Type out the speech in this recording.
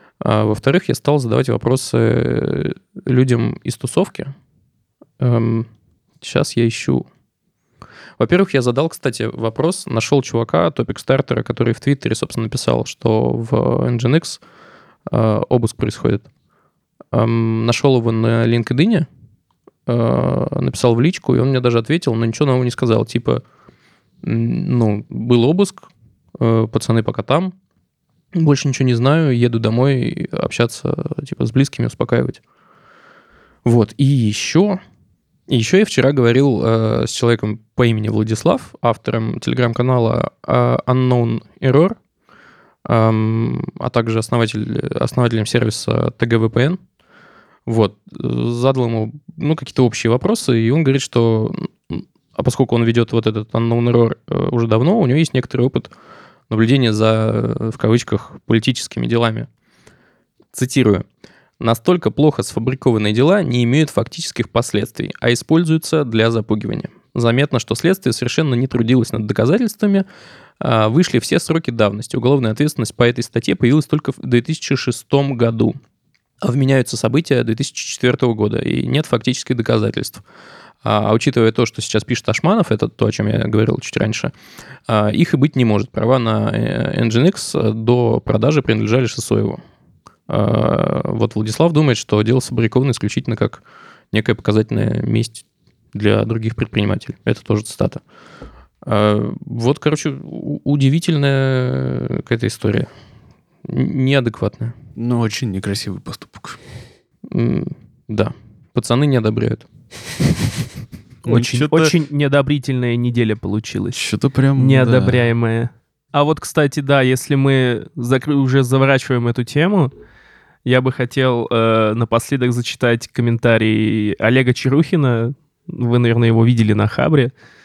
А, во-вторых, я стал задавать вопросы людям из тусовки. Эм, сейчас я ищу. Во-первых, я задал, кстати, вопрос, нашел чувака, топик-стартера, который в Твиттере, собственно, написал, что в Nginx э, обыск происходит. Нашел его на LinkedIn, э, написал в личку, и он мне даже ответил, но ничего нового не сказал. Типа, ну, был обыск, э, пацаны пока там, больше ничего не знаю, еду домой общаться, типа, с близкими, успокаивать. Вот, и еще... Еще я вчера говорил э, с человеком по имени Владислав, автором телеграм-канала э, Unknown Error, эм, а также основатель, основателем сервиса TGVPN. Вот, э, задал ему ну, какие-то общие вопросы, и он говорит, что, а поскольку он ведет вот этот Unknown Error э, уже давно, у него есть некоторый опыт наблюдения за, э, в кавычках, политическими делами. Цитирую. Настолько плохо сфабрикованные дела не имеют фактических последствий, а используются для запугивания. Заметно, что следствие совершенно не трудилось над доказательствами, а, вышли все сроки давности. Уголовная ответственность по этой статье появилась только в 2006 году. А вменяются события 2004 года, и нет фактических доказательств. А учитывая то, что сейчас пишет Ашманов, это то, о чем я говорил чуть раньше, а, их и быть не может. Права на э, Nginx до продажи принадлежали Шисоеву. А, Вот Владислав думает, что дело сфабриковано исключительно как некая показательная месть для других предпринимателей. Это тоже цитата. А, Вот, короче, удивительная какая-то история. Неадекватная. Ну, очень некрасивый поступок. Да. Пацаны не одобряют. Очень, Чё-то- очень неодобрительная неделя получилась. Что-то прям... Неодобряемая. А вот, кстати, да, если мы закры- уже заворачиваем эту тему, я бы хотел э, напоследок зачитать комментарий Олега Чарухина. Вы, наверное, его видели на Хабре.